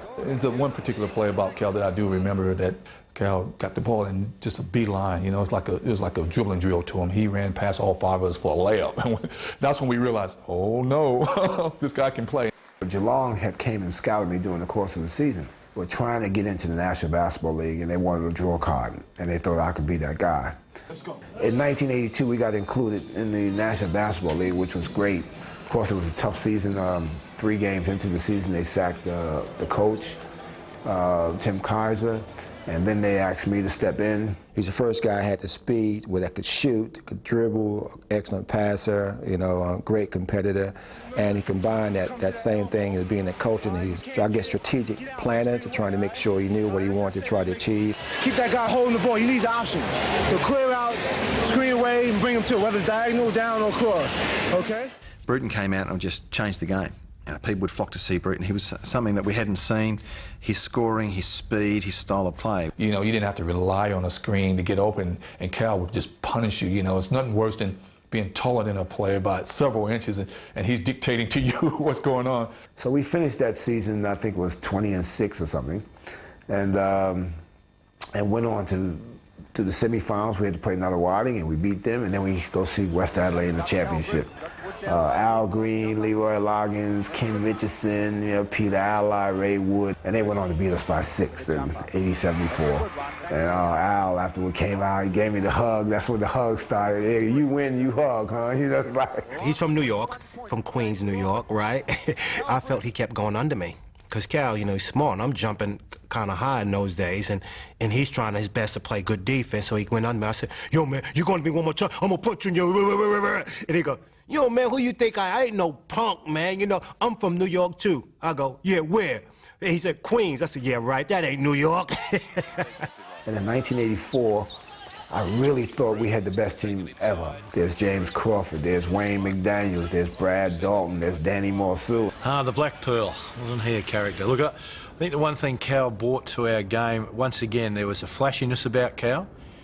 It's a one particular play about Cal that I do remember that Cal got the ball in just a beeline. You know, it's like a it was like a dribbling drill to him. He ran past all five of us for a layup. That's when we realized, oh no, this guy can play. Geelong had came and scouted me during the course of the season. We're trying to get into the National Basketball League, and they wanted a draw card, and they thought I could be that guy. In 1982, we got included in the National Basketball League, which was great. Of course, it was a tough season. Um, three games into the season, they sacked uh, the coach, uh, Tim Kaiser, and then they asked me to step in. He's the first guy I had the speed where that could shoot, could dribble, excellent passer, you know, a great competitor, and he combined that, that same thing as being a coach, and he's, I guess, strategic planner to trying to make sure he knew what he wanted to try to achieve. Keep that guy holding the ball. He needs option. So clear out, screen away, and bring him to whether it's diagonal, down, or cross. Okay? Bruton came out and just changed the game you know, people would flock to see Bruton. He was something that we hadn't seen. His scoring, his speed, his style of play. You know, you didn't have to rely on a screen to get open, and Cal would just punish you. You know, it's nothing worse than being taller than a player by several inches, and, and he's dictating to you what's going on. So we finished that season, I think it was 20 and 6 or something, and, um, and went on to to the semifinals. We had to play Nunawading, and we beat them, and then we go see West Adelaide in the championship uh, Al Green, Leroy Loggins, Ken Richardson, you know, Peter Allied, Ray Wood, and they went on to beat us by six in 80-74. And uh, Al, after we came out, he gave me the hug. That's when the hug started. Hey, you win, you hug, huh? You know, like. He's from New York, from Queens, New York, right? I felt he kept going under me. Because Cal, you know, he's small, and I'm jumping kind of high in those days, and, and he's trying his best to play good defense, so he went under me. I said, yo, man, you're going to be one more time. I'm going to punch you in your... And he go, Yo, man, who you think I, I ain't no punk, man. You know, I'm from New York, too. I go, yeah, where? And he said, Queens. I said, yeah, right, that ain't New York. and in 1984, I really thought we had the best team ever. There's James Crawford, there's Wayne McDaniels, there's Brad Dalton, there's Danny Morseu. Ah, the Black Pearl. Wasn't he a character? Look, I think the one thing Cal brought to our game, once again, there was a flashiness about Cal.